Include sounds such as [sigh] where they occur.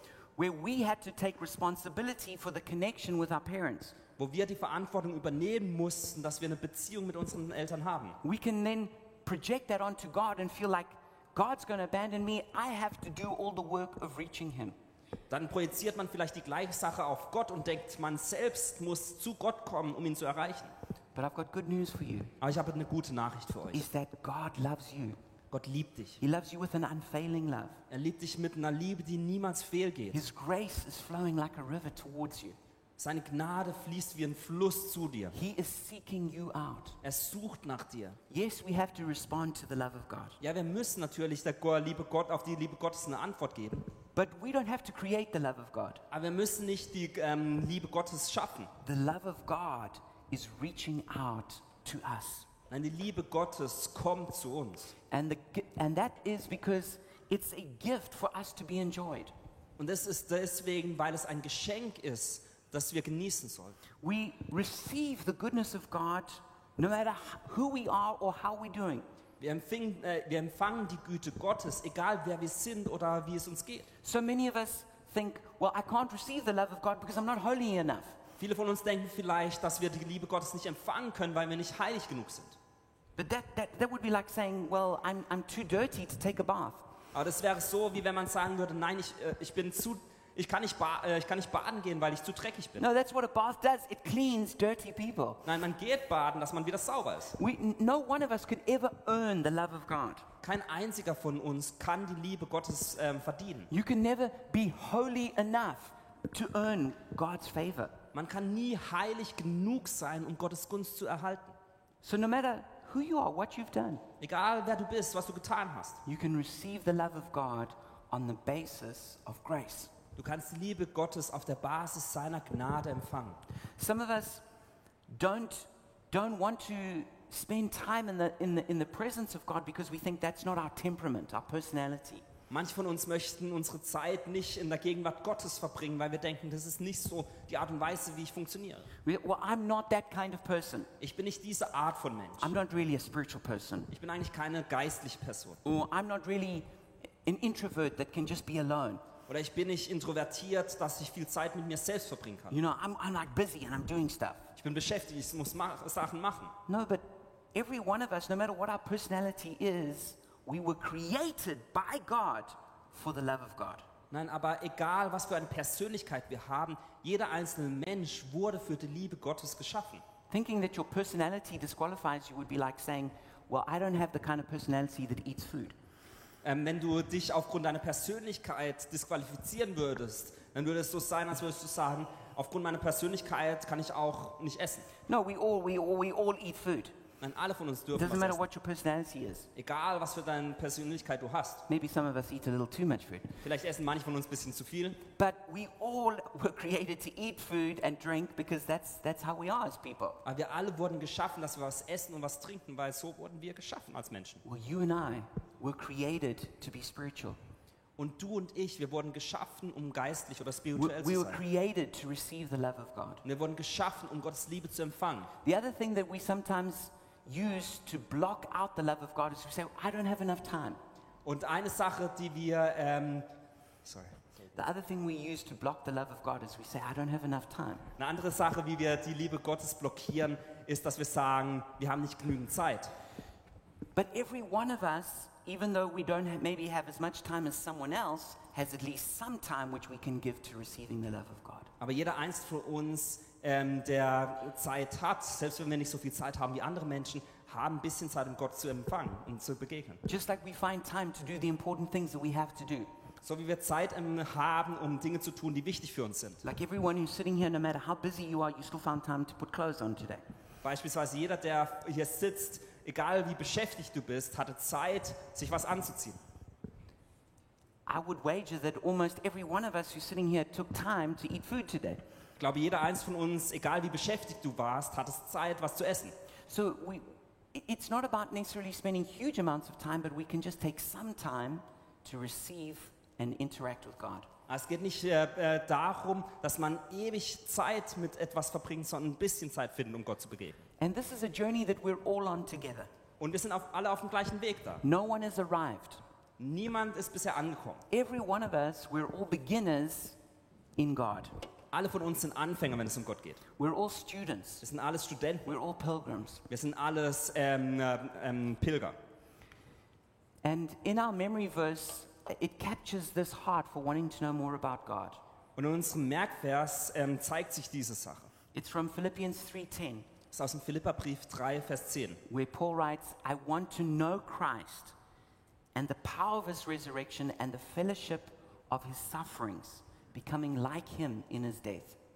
where we had to take responsibility for the connection with our parents, wo wir die Verantwortung übernehmen mussten, dass wir eine Beziehung mit unseren Eltern haben. we can then project that onto God and feel like God's going to abandon me. I have to do all the work of reaching Him. Dann projiziert man vielleicht die gleiche Sache auf Gott und denkt, man selbst muss zu Gott kommen, um ihn zu erreichen. But I've got good news for you Aber ich habe eine gute Nachricht für euch. is that God loves you. Gott liebt dich. He loves you with an unfailing love. Er liebt dich mit einer Liebe, die niemals fehlgeht. His grace is flowing like a river towards you. Seine Gnade fließt wie ein Fluss zu dir. He is seeking you out. Er sucht nach dir. Yes, we have to respond to the love of God, Ja, wir müssen natürlich der Go- Liebe Gott auf die Liebe Gottes eine Antwort geben. but we don't have to create the love of God. Aber wir müssen nicht die ähm, Liebe Gottes schaffen. The love of God is reaching out to us. Nein, die Liebe Gottes kommt zu uns. And, the, gi- and that is because it's a gift for us to be enjoyed. Und das ist deswegen, weil es ein Geschenk ist, das wir genießen sollen. We receive the goodness of God no matter h- who we are or how we're doing. Wir, empfingen, äh, wir empfangen die Güte Gottes, egal wer wir sind oder wie es uns geht. So many of us think, well, I can't receive the love of God because I'm not holy enough. Viele von uns denken vielleicht, dass wir die Liebe Gottes nicht empfangen können, weil wir nicht heilig genug sind. But that, that, that would be like saying, well, I'm, I'm too dirty to take a bath. Aber das wäre so, wie wenn man sagen würde, nein, ich, äh, ich bin zu, ich kann, nicht ba- äh, ich kann nicht baden gehen, weil ich zu dreckig bin. No, that's what a bath does. It cleans dirty people. Nein, man geht baden, dass man wieder sauber ist. We, n- no one of us could ever earn the love of God. Kein einziger von uns kann die Liebe Gottes ähm, verdienen. You can never be holy enough to earn God's favor. Man kann nie heilig genug sein, um Gottes Gunst zu erhalten. So no matter who you are, what you've done, Egal wer du bist, was du getan hast. you can receive the love of God on the basis of grace. Du kannst die Liebe Gottes auf der Basis seiner Gnade empfangen. Some of us don't, don't want to spend time in the, in, the, in the presence of God because we think that's not our temperament, our personality. Manche von uns möchten unsere Zeit nicht in der Gegenwart Gottes verbringen, weil wir denken, das ist nicht so die Art und Weise, wie ich funktioniere. We, well, I'm not that kind of person. Ich bin nicht diese Art von Mensch. I'm not really a spiritual person. Ich bin eigentlich keine geistliche Person. Or I'm not really an introvert that can just be alone. Oder ich bin nicht introvertiert, dass ich viel Zeit mit mir selbst verbringen kann. You know, I'm, I'm like busy and I'm doing stuff. Ich bin beschäftigt, ich muss ma Sachen machen. No, but every one of us, no matter what our personality is, we were created by God for the love of God. Nein, aber egal, was für eine Persönlichkeit wir haben, jeder einzelne Mensch wurde für die Liebe Gottes geschaffen. Thinking that your personality disqualifies you would be like saying, Well, I don't have the kind of personality that eats food. Ähm, wenn du dich aufgrund deiner Persönlichkeit disqualifizieren würdest, dann würde es so sein, als würdest du sagen, aufgrund meiner Persönlichkeit kann ich auch nicht essen. No, we all, we all, we all eat food. Nein, alle von uns It dürfen doesn't was matter essen. what your personality is. Egal, was für deine Persönlichkeit du hast. Maybe some of us eat a little too much food. Vielleicht essen manche von uns ein bisschen zu viel, But we all [laughs] were created to eat food and drink because that's, that's how we are as people. Aber wir alle wurden geschaffen, dass wir was essen und was trinken, weil so wurden wir geschaffen als Menschen. Well, you and I were created to be spiritual. Und du und ich, wir wurden geschaffen, um geistlich oder We, spirituell we zu were sein. created to receive the love of God. Und wir wurden geschaffen, um Gottes Liebe zu empfangen. The other thing that we sometimes use to block out the love of God is we say, I don't have enough time. Und eine Sache, die wir, ähm, sorry. The other thing we use to block the love of God is we say, I don't have enough time. Eine andere Sache, wie wir die Liebe Gottes blockieren, ist, dass wir sagen, wir haben nicht genügend Zeit. But every one of us, even though we don't ha- maybe have as much time as someone else, has at least some time which we can give to receiving the love of God. Aber jeder einzelne von uns, ähm, der Zeit hat, selbst wenn wir nicht so viel Zeit haben wie andere Menschen, haben ein bisschen Zeit, um Gott zu empfangen und zu begegnen. Just like we find time to do the important things that we have to do. So wie wir Zeit ähm, haben, um Dinge zu tun, die wichtig für uns sind. Like everyone who's sitting here, no matter how busy you are, you still found time to put clothes on today. Beispielsweise jeder, der hier sitzt, egal wie beschäftigt du bist, hatte Zeit, sich was anzuziehen. I would wager that almost every one of us who's sitting here took time to eat food today. Ich glaube, jeder eins von uns, egal wie beschäftigt du warst, hattest Zeit, was zu essen. So we, i- it's not about necessarily spending huge amounts of time, but we can just take some time to receive and interact with God. Es geht nicht äh, äh, darum, dass man ewig Zeit mit etwas verbringt, sondern ein bisschen Zeit finden, um Gott zu begegnen. And this is a journey that we're all on together. Und wir sind auf, alle auf dem gleichen Weg da. No one has arrived. Niemand ist bisher angekommen. Every one of us, we're all beginners in God. Alle von uns sind Anfänger, wenn es um Gott geht. We're all students. Wir sind alles Studenten. We're all pilgrims. Wir sind alles ähm, äh, ähm, Pilger. And in our memory verse, it captures this heart for wanting to know more about God. Und in unserem Merkvers ähm, zeigt sich diese Sache. It's from Philippians 3:10, Das ist aus dem Philipperbrief 3, Vers 10. where Paul writes, "I want to know Christ and the power of his resurrection and the fellowship of his sufferings, becoming like him in his death."